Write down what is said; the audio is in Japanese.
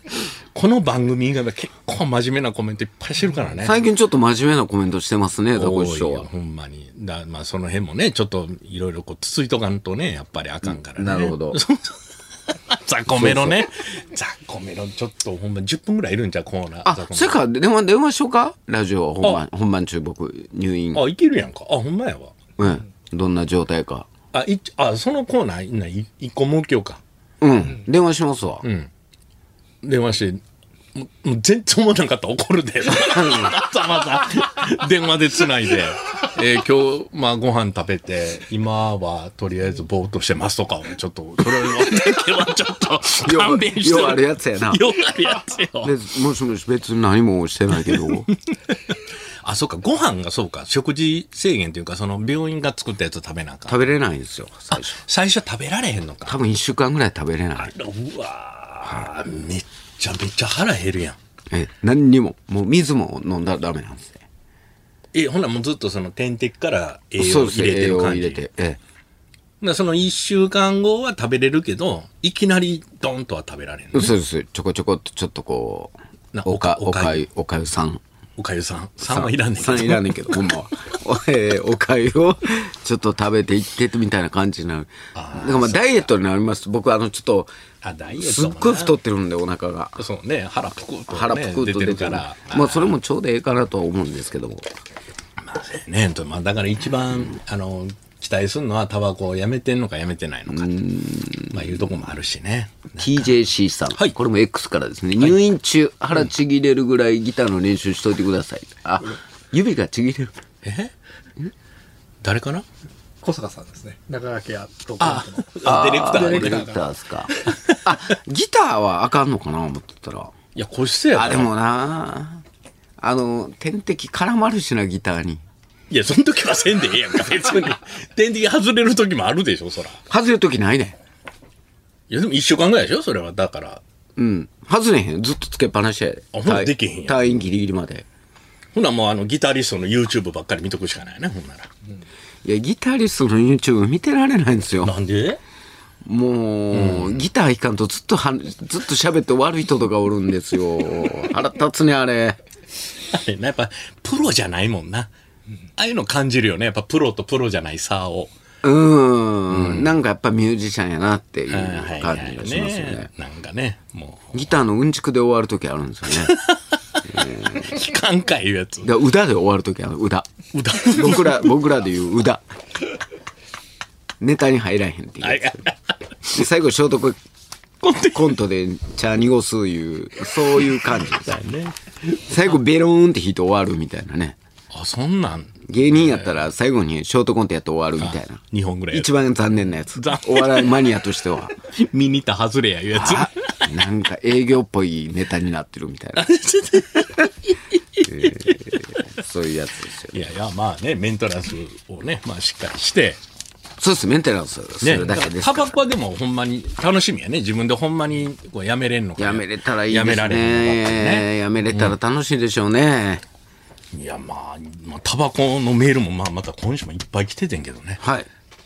この番組以外は結構真面目なコメントいっぱいしてるからね。最近ちょっと真面目なコメントしてますねザコ多師い匠よはほんまに。だまあ、その辺もね、ちょっといろいろこう、つついとかんとね、やっぱりあかんからね。なるほ ど。ザコメロね。ザコメロ、ちょっとほんま10分ぐらいいるんじゃうコーナー。ザあコメロそれから電話電話しようかラジオ本番本番中僕入院あ、いけるやんか。あ、ほんまやわ。うんどんな状態かあ、いあそのコーナー、ない一個儲けようか。うん電話しますわ電話して、もうもう全然思わなかったら怒るで。わざわざ電話でつないで、えー今日、まあご飯食べて、今はとりあえずぼーっとしてますとかをちょっと、それをだけはちょっと勘弁して。よよあるやつやなよあるやつよ。でもしもし別に何もしてない けどあ、そうか、ご飯がそうか、食事制限というか、その病院が作ったやつ食べなあかん。食べれないんですよ最初最初食べられへんのか。多分1週間ぐらい食べれないあうわーめっちゃめちゃ腹減るやん。え何にももう水も飲んだらダメなんですねえ、ほんならもうずっとその点滴から栄そう養をです入ねれて栄養るを感入じ。れてええだからその一週間後は食べれるけど、いきなりドンとは食べられん、ね。そうですちょこちょこっとちょっとこうなおかおおかおかかゆゆおかゆさんおかゆさん。さんはいらんねんけさど。んいらんねんけどほんまはお,、えーおかゆをちょっと食べていってみたいな感じになるだからまあダイエットになります僕あのちょっと あ、ダイエットすもっなごい太ってるんでお腹がそうね、腹ぷくっと、ね、腹ぷくっと出て出るてかるら。まあそれもちょうどええかなとは思うんですけどもねとまあだから一番、あの、期待するのはタバコをやめてんのかやめてないのかと。まあいうとこもあるしね。 TJC さん、はいこれも X からですね、入院中腹ちぎれるぐらいギターの練習しといてくださいあ指がちぎれるえ誰かな小坂さんですね。中川家やと。あ、ディレクターあのデねィレクターですか あギターはあかんのかな思ってたらいや、個室やからあでもなあの天敵絡まるしなギターにいや、その時はせんでええやんか、別 に。点滴外れる時もあるでしょ、そら。外れる時ないねいや、でも一週間ぐらいでしょ、それは。だから。うん外れへんずっとつけっぱなしやであほんとできへんやん退退院ギリギリまでほなもうあのギタリストの YouTube ばっかり見とくしかないね、ほんなら。いや、ギタリストの YouTube 見てられないんですよ。なんでもう、ギター弾かんとずっとは、ずっと喋って悪い人とかおるんです よ。腹立つね、あれ。あれ な、やっぱプロじゃないもんな。ああいうの感じるよね。やっぱプロとプロじゃない差を。うーん。なんかやっぱミュージシャンやなっていううんはい感じがしますよねね。。なんかね、もギターのうんちくで終わるときあるんですよ ね。だかう、聞かんかいうや つ。ら歌で終わるときある、歌。歌僕 ら、僕らで言う歌。ネタに入らへんっていうあやいやつ。で最後、聖徳コンテコントで茶濁すいう、そういう感じです。ね。最後、ベローンって弾いて終わるみたいなね。あ、そんなん、芸人やったら最後にショートコントやって終わるみたいな。日本ぐらいやる。一番残念なやつ残。お念笑いマニアとしては。 見に行ったら外れやいうやつ。あなんか営業っぽいネタになってるみたいな。えーそういうやつですよ。 いやいや、まあね、メンテナンスをね、まあしっかりして。そうです、メンテナンスすねるだけで、すタからバコはでもほんまに楽しみやね。自分でほんまにこうやめれんのか。やめれたらいいですね。やめられんのかってね。やめれたら楽しいでしょうね。いや、まあ、まあ、タバコのメールも、まあ、また今週もいっぱい来ててんけどね。はい。